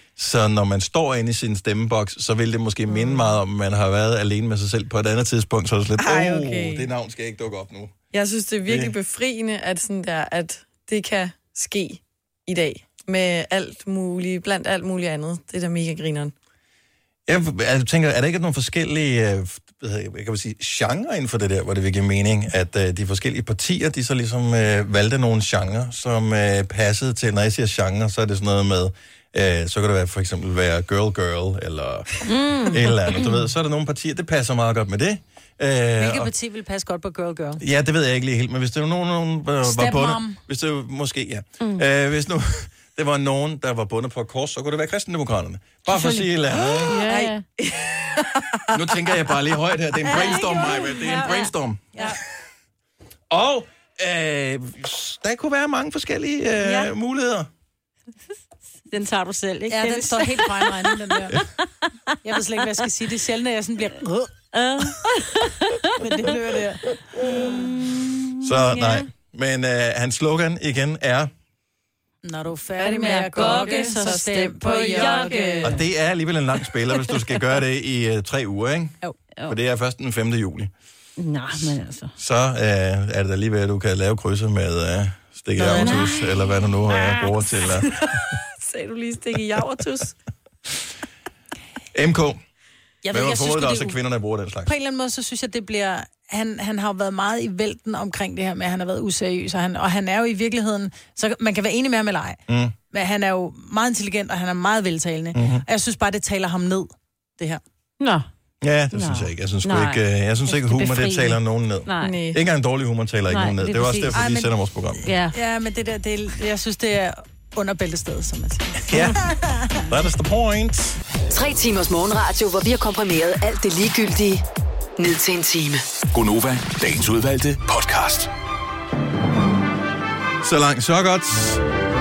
Så når man står inde i sin stemmeboks, så vil det måske minde meget om, at man har været alene med sig selv på et andet tidspunkt, så er det slet, Ej, åh, okay. okay. det navn skal ikke dukke op nu. Jeg synes, det er virkelig Det- befriende, at, sådan der, at det kan ske i dag med alt muligt, blandt alt muligt andet. Det er da mega grineren. Jeg altså, tænker, er der ikke nogle forskellige øh, hvad hedder jeg, kan man sige, genre inden for det der, hvor det vil give mening, at øh, de forskellige partier, de så ligesom øh, valgte nogle genre, som øh, passede til, når jeg siger genre, så er det sådan noget med, øh, så kan det være, for eksempel være girl girl, eller Mm. et eller andet, du ved. Så er der nogle partier, det passer meget godt med det. Øh, Hvilket og- parti vil passe godt på Girl Girl? Ja, det ved jeg ikke lige helt, men hvis der var nogen, nogen der var Stepmom. bundet... Hvis det var, måske, ja. Mm. Øh, hvis nu det var nogen, der var bundet på et kors, så kunne det være kristendemokraterne. Bare for at sige et eller andet. ikke? Ja, ja. Nu tænker jeg bare lige højt her. Det er en brainstorm, Maja. Det er en brainstorm. Ja. Og øh, der kunne være mange forskellige øh, Ja. ja. muligheder. Den tager du selv, ikke? Ja, den Dennis? står helt på egen regning, den der. Jeg ved slet ikke, hvad jeg skal sige. Det er sjældent, at jeg sådan bliver... Øh. Men det blev det her. Så nej. Men øh, hans slogan igen er... Når du er færdig med at gokke, så stem på jokke. Og det er alligevel en lang spiller, hvis du skal gøre det i øh, tre uger, ikke? Jo. For det er først den 5. juli. Nej, men altså. Så øh, er det alligevel, at du kan lave krydset med øh, stikket af tus, eller hvad du nu Ah. øh, bruger til. Øh. Sagde du lige stik i javertus? MK. Jeg Jeg ved ved, ikke, Men jeg jeg synes, formoder det er også, at u- kvinderne bruger den slags. På en eller anden måde, så synes jeg, det bliver... Han, han har jo været meget i vælten omkring det her med, at han har været useriøs, og han, og han er jo i virkeligheden... Så man kan være enig med ham eller ej, Mm. men han er jo meget intelligent, og han er meget veltalende. Mhm. Mm-hmm. Og jeg synes bare, det taler ham ned, det her. Nå. Ja, det Nå. synes jeg ikke. Jeg synes, sgu Nej. ikke, øh, jeg synes Det- ikke det er humor, det befriende. taler nogen ned. Nej. Nej. Ikke engang dårlig humor taler ikke Nej, nogen ned. lige Det er også præcis. derfor, Ej, vi men- sender vores program. Ja. ja, men det der, det, er- jeg synes, det er under bæltestedet, som man siger. Ja, that is the point. Tre timers morgenradio, hvor vi har komprimeret alt det ligegyldige ned til en time. Gonova, dagens udvalgte podcast. Så langt, så godt.